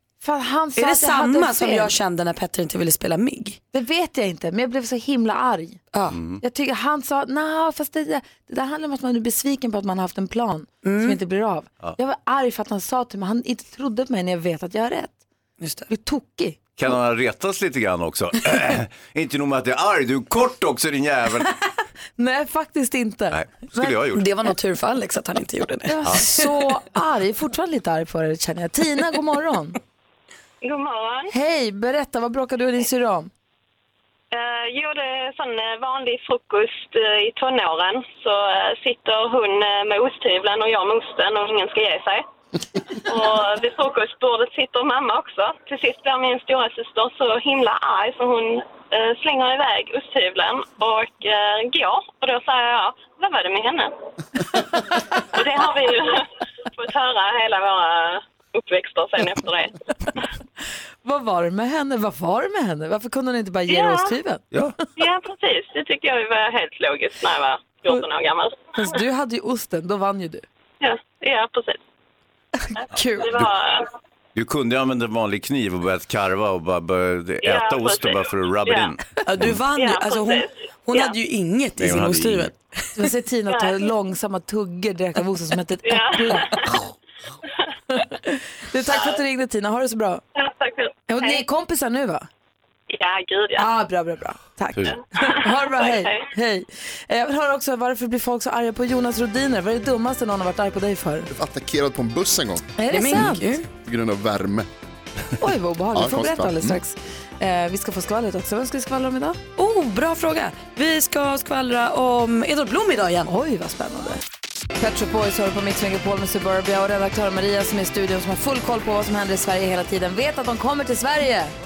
Fan, han sa Är det att jag hade samma som fel. jag kände när Petter inte ville spela MIG? Det vet jag inte, men jag blev så himla arg. Mm. Jag tycker han sa, nej fast det, där- det där handlar om att man är besviken på att man har haft en plan som inte blir av. Jag var arg för att han sa till mig, han inte trodde på mig när jag vet att jag har rätt. Just det. Jag blev tokig. Kan han ha retats lite grann också? inte nog med att jag är arg, du är kort också din jävel. Nej, faktiskt inte. Nej, skulle jag ha gjort. Det var nog tur för Alex liksom att han inte gjorde det. Jag var så arg, fortfarande lite arg på det känner jag. Tina, god morgon. God morgon. Hej, berätta, vad bråkade du och din syrra om? Eh, gjorde sån eh, vanlig frukost eh, i tonåren. Så eh, sitter hon eh, med osthyveln och jag med osten och ingen ska ge sig. och vid frukostbordet sitter mamma också. Till sist blir min stora syster så himla arg så hon eh, slänger iväg osthyveln och eh, går. Och då säger jag, vad var det med henne? och det har vi ju fått höra hela våra uppväxter sen efter det. Vad var det med henne? Vad var det med henne? Varför kunde hon inte bara ge dig Ja. osthyveln? Ja. Ja, precis. Det tycker jag var helt logiskt när jag var 14 år gammal. Fast du hade ju osten, då vann ju du. Ja, ja precis. Kul. Det var... Du kunde ju använda en vanlig kniv och börjat karva och bara börja Ja, äta ost och precis. bara för att rubba Ja. in. Ja, du vann ju. Ja, Alltså, hon precis. hon Ja. hade ju inget i Nej, hon sin hade osthyvel. inget. Man ser Tina ta Nej. långsamma tuggor direkt av osten som ett litet Ja. äpple. Du, tack för att du ringde Tina, ha det så bra. Ja, tack för Ja, och Ni är Hej. kompisar nu va? Ja, gud ja. Ah, bra, bra, bra. Tack. Tur. Ha det bra, Tack, hej. hej. hej. Eh, Jag vill höra också varför blir folk så arga på Jonas Rhodiner? Vad är det dummaste någon har varit arg på dig för? attackerad på en buss en gång Är det Nej, sant? gud. på grund av värme. Oj vad obehagligt, Ja, får berätta konstigt. alldeles strax. Mm. Eh, vi ska få skvallret också. Vem ska vi skvallra om idag? Oh, bra fråga. Vi ska skvallra om Edvard Blom idag igen. Oj, vad spännande. Pet Shop Boys hör på Mix Megapol med Suburbia och redaktör Maria som är i studion som har full koll på vad som händer i Sverige hela tiden vet att de kommer till Sverige.